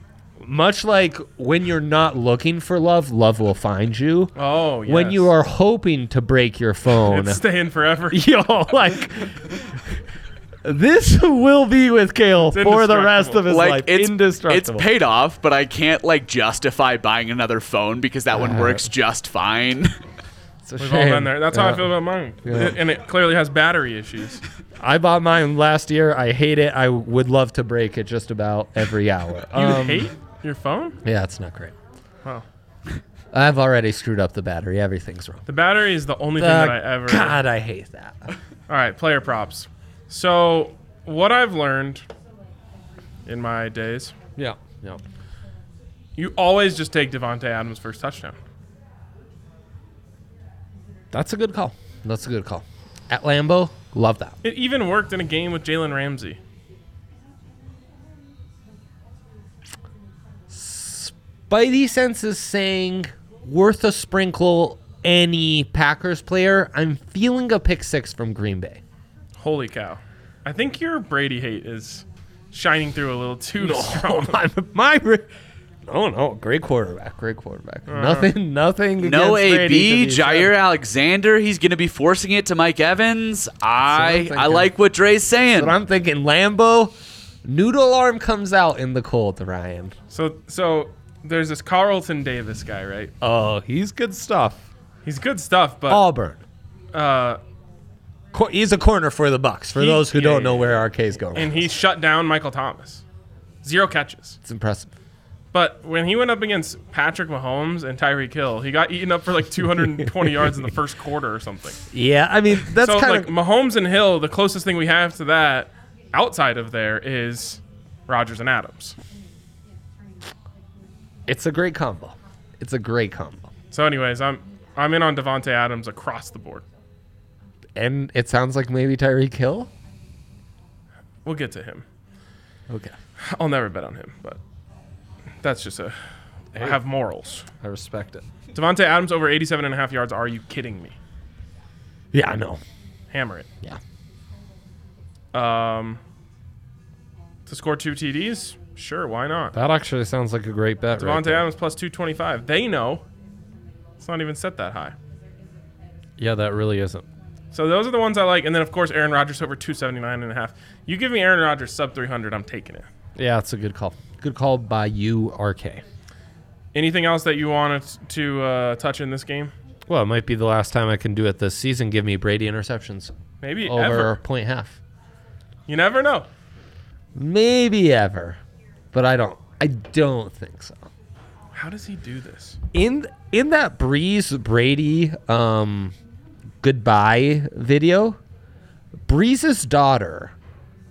much like when you're not looking for love, love will find you. Oh, yes. When you are hoping to break your phone, it's staying forever. yo, like this will be with Kale for the rest of his life. like it's it's indestructible. paid off, but I can't like justify buying another phone because that Uh-huh. one works just fine. It's a We've all shame. been there. That's how I Yeah. feel about mine. Yeah. And it clearly has battery issues. I bought mine last year. I hate it. I would love to break it just about every hour. You Um, hate your phone? Yeah, it's not great. Wow. I've already screwed up the battery. Everything's wrong. The battery is the only thing that Uh, I ever. God, I hate that. All right, player props. So, what I've learned in my days, Yeah. No. you always just take Devonte Adams first touchdown. That's a good call. That's a good call. At Lambeau, love that. It even worked in a game with Jalen Ramsey. Spidey sense is saying worth a sprinkle any Packers player. I'm feeling a pick six from Green Bay. Holy cow! I think your Brady hate is shining through a little too strong. Oh, my, my re- Uh-huh. no, no, great quarterback, great quarterback. Nothing, nothing. No against Brady AB, to be said. Jair Alexander. He's going to be forcing it to Mike Evans. I That's what I'm I thinking. like what Dre's saying. But I'm thinking Lambo, noodle arm comes out in the cold, Ryan. So, so there's this Carlton Davis guy, right? Oh, he's good stuff. He's good stuff, but Auburn. uh, Cor- he's a corner for the Bucks. For He- those who yeah, don't know yeah, where RK's going, and he shut down Michael Thomas, zero catches. it's impressive. But when he went up against Patrick Mahomes and Tyreek Hill, he got eaten up for like 220 yards in the first quarter or something. Yeah, I mean that's so kind like of Mahomes and Hill, the closest thing we have to that outside of there is Rodgers and Adams. it's a great combo. It's a great combo, So anyways, I'm I'm in on Devonte Adams across the board. and it sounds like maybe Tyreek Hill. We'll get to him. Okay, I'll never bet on him, but that's just a I have morals. I respect it. Devonte Adams over 87 and a half yards. Are you kidding me? Yeah, I know. Hammer it. Yeah, Um, to score two TDs? Sure, why not? that actually sounds like a great bet. right Devontae there. Adams plus 225. They know. It's not even set that high. Yeah, that really isn't. So those are the ones I like. And then, of course, Aaron Rodgers over 279 and a half. You give me Aaron Rodgers sub 300, I'm taking it. Yeah, it's a good call. Good call by you, RK. Anything else that you wanted to uh, touch in this game? Well, it might be the last time I can do it this season. Give me Brady interceptions Maybe over ever. point half. You never know. Maybe ever, but I don't. I don't think so. How does he do this? in in that Breeze Brady um, goodbye video, Breeze's daughter